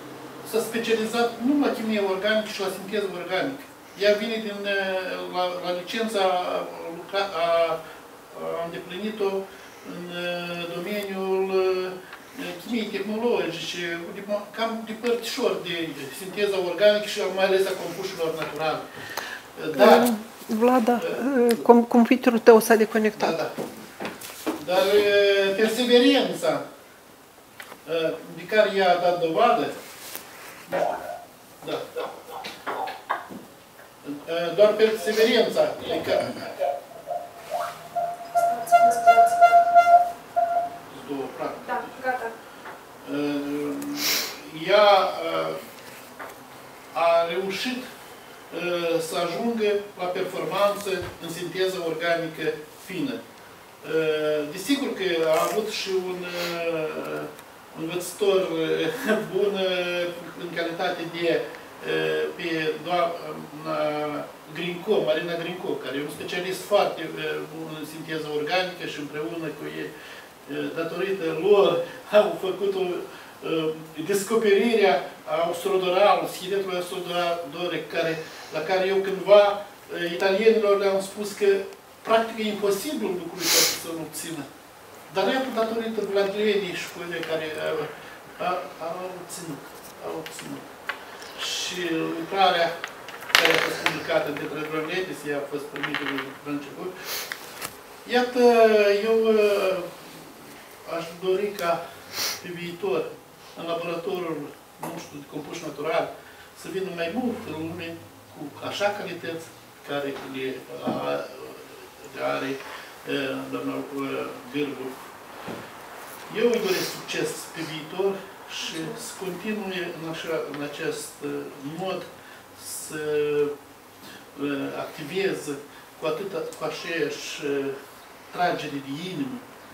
s-a specializat nu la chimie organică, ci la sinteză organică. Ea vine din, la, la licența, a, a, a îndeplinit-o în domeniul chimiei tehnologice, de, cam de părtișor de sinteza organică și mai ales a compușilor naturale. Dar, Vlada, computerul tău s-a deconectat. Da, da. Dar perseverența de care ea a dat dovadă, da. Doar perseverența pe care... Da, gata. Ea a reușit să ajungă la performanță în sinteză organică fină. Desigur că a avut și un învățător bun în calitate de pe doamna Grinco, Marina Grinco, care e un specialist foarte bun în sinteză organică și împreună cu ei, datorită lor, au făcut o descoperirea austrodoralului, schinetului austrodore, care, la care eu cândva italienilor le-am spus că practic e imposibil lucrul ăsta să-l obțină. Dar iată datorită Vladlenii și care au obținut. Au obținut. Și lucrarea care a fost publicată de Drăgrovletis, ea a fost primită de început. Iată, eu aș dori ca pe viitor, în laboratorul nostru de compuși natural, să vină mai mult lume cu așa calități care le are doamna Gârbu. Eu îi doresc succes pe viitor și să continue în, așa, în acest mod să activeze cu atâta, cu aceeași tragere de inimă,